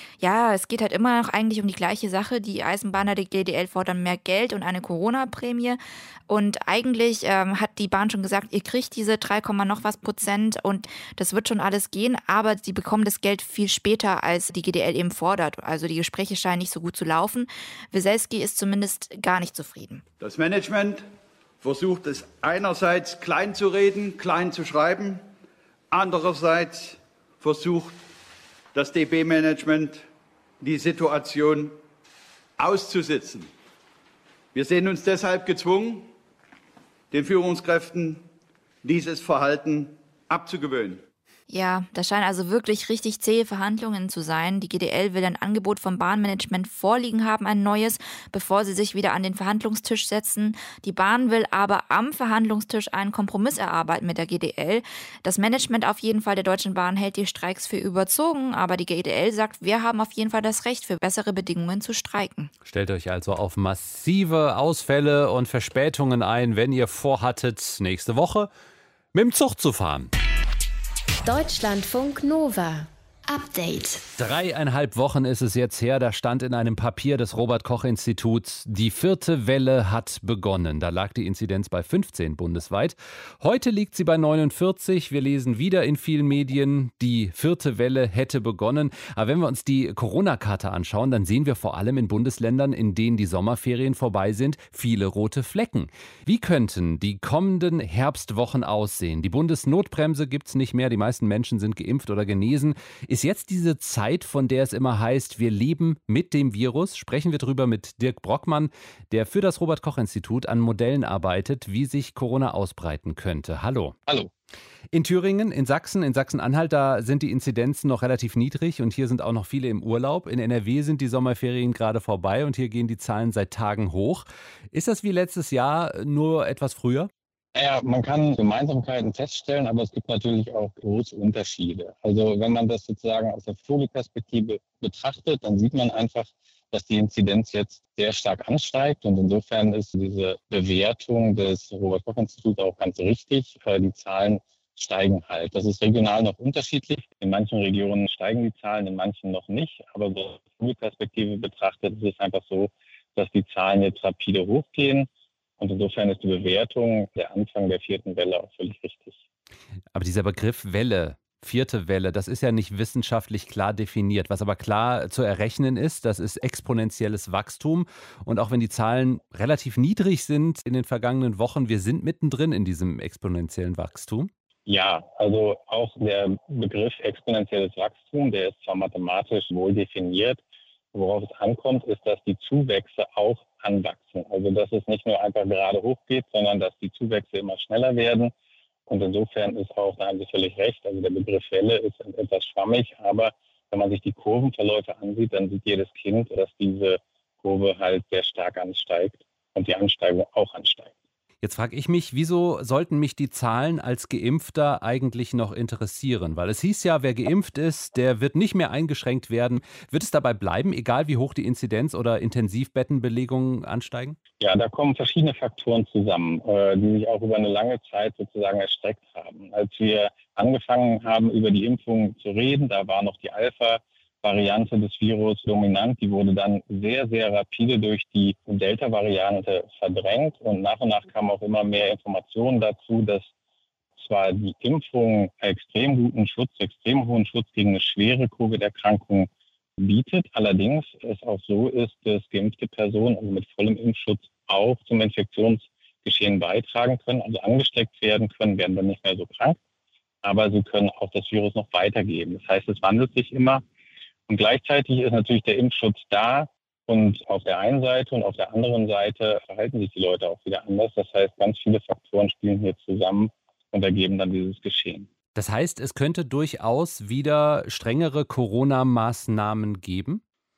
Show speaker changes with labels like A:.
A: Ja, es geht halt immer noch eigentlich um die gleiche Sache. Die Eisenbahner der GDL fordern mehr Geld und eine Corona-Prämie. Und eigentlich ähm, hat die Bahn schon gesagt, ihr kriegt diese 3, noch was Prozent und das wird schon alles gehen, aber sie bekommen das Geld viel später, als die GDL eben fordert. Also die Gespräche scheinen nicht so gut zu laufen. Weselski ist zumindest gar nicht zufrieden.
B: Das Management versucht es einerseits klein zu reden, klein zu schreiben, andererseits versucht das DB-Management die Situation auszusitzen. Wir sehen uns deshalb gezwungen, den Führungskräften dieses Verhalten abzugewöhnen.
A: Ja, das scheinen also wirklich richtig zähe Verhandlungen zu sein. Die GDL will ein Angebot vom Bahnmanagement vorliegen haben, ein neues, bevor sie sich wieder an den Verhandlungstisch setzen. Die Bahn will aber am Verhandlungstisch einen Kompromiss erarbeiten mit der GDL. Das Management auf jeden Fall der Deutschen Bahn hält die Streiks für überzogen, aber die GDL sagt, wir haben auf jeden Fall das Recht, für bessere Bedingungen zu streiken.
C: Stellt euch also auf massive Ausfälle und Verspätungen ein, wenn ihr vorhattet, nächste Woche mit dem Zug zu fahren.
D: Deutschlandfunk Nova. Update.
C: Dreieinhalb Wochen ist es jetzt her, da stand in einem Papier des Robert-Koch-Instituts, die vierte Welle hat begonnen. Da lag die Inzidenz bei 15 bundesweit. Heute liegt sie bei 49. Wir lesen wieder in vielen Medien, die vierte Welle hätte begonnen. Aber wenn wir uns die Corona-Karte anschauen, dann sehen wir vor allem in Bundesländern, in denen die Sommerferien vorbei sind, viele rote Flecken. Wie könnten die kommenden Herbstwochen aussehen? Die Bundesnotbremse gibt es nicht mehr. Die meisten Menschen sind geimpft oder genesen. Ist ist jetzt diese Zeit, von der es immer heißt, wir leben mit dem Virus? Sprechen wir darüber mit Dirk Brockmann, der für das Robert Koch Institut an Modellen arbeitet, wie sich Corona ausbreiten könnte. Hallo.
E: Hallo.
C: In Thüringen, in Sachsen, in Sachsen-Anhalt, da sind die Inzidenzen noch relativ niedrig und hier sind auch noch viele im Urlaub. In NRW sind die Sommerferien gerade vorbei und hier gehen die Zahlen seit Tagen hoch. Ist das wie letztes Jahr nur etwas früher?
E: Ja, man kann Gemeinsamkeiten feststellen, aber es gibt natürlich auch große Unterschiede. Also wenn man das sozusagen aus der Vogelperspektive betrachtet, dann sieht man einfach, dass die Inzidenz jetzt sehr stark ansteigt. Und insofern ist diese Bewertung des Robert-Koch-Instituts auch ganz richtig. Die Zahlen steigen halt. Das ist regional noch unterschiedlich. In manchen Regionen steigen die Zahlen, in manchen noch nicht. Aber aus der Vogelperspektive betrachtet ist es einfach so, dass die Zahlen jetzt rapide hochgehen. Und insofern ist die Bewertung der Anfang der vierten Welle auch völlig richtig.
C: Aber dieser Begriff Welle, vierte Welle, das ist ja nicht wissenschaftlich klar definiert. Was aber klar zu errechnen ist, das ist exponentielles Wachstum. Und auch wenn die Zahlen relativ niedrig sind in den vergangenen Wochen, wir sind mittendrin in diesem exponentiellen Wachstum.
E: Ja, also auch der Begriff exponentielles Wachstum, der ist zwar mathematisch wohl definiert, worauf es ankommt, ist, dass die Zuwächse auch anwachsen. Also dass es nicht nur einfach gerade hochgeht, sondern dass die Zuwächse immer schneller werden. Und insofern ist auch, da haben Sie völlig recht, also der Begriff Welle ist etwas schwammig, aber wenn man sich die Kurvenverläufe ansieht, dann sieht jedes Kind, dass diese Kurve halt sehr stark ansteigt und die Ansteigung auch ansteigt.
C: Jetzt frage ich mich, wieso sollten mich die Zahlen als Geimpfter eigentlich noch interessieren? Weil es hieß ja, wer geimpft ist, der wird nicht mehr eingeschränkt werden. Wird es dabei bleiben, egal wie hoch die Inzidenz oder Intensivbettenbelegungen ansteigen?
E: Ja, da kommen verschiedene Faktoren zusammen, äh, die sich auch über eine lange Zeit sozusagen erstreckt haben. Als wir angefangen haben, über die Impfung zu reden, da war noch die Alpha- Variante des Virus dominant. Die wurde dann sehr, sehr rapide durch die Delta-Variante verdrängt und nach und nach kamen auch immer mehr Informationen dazu, dass zwar die Impfung extrem guten Schutz, extrem hohen Schutz gegen eine schwere Covid-Erkrankung bietet, allerdings es auch so ist, dass geimpfte Personen also mit vollem Impfschutz auch zum Infektionsgeschehen beitragen können, also angesteckt werden können, werden dann nicht mehr so krank, aber sie können auch das Virus noch weitergeben. Das heißt, es wandelt sich immer und gleichzeitig ist natürlich der Impfschutz da. Und auf der einen Seite und auf der anderen Seite verhalten sich die Leute auch wieder anders. Das heißt, ganz viele Faktoren spielen hier zusammen und ergeben dann dieses Geschehen.
C: Das heißt, es könnte durchaus wieder strengere Corona-Maßnahmen geben?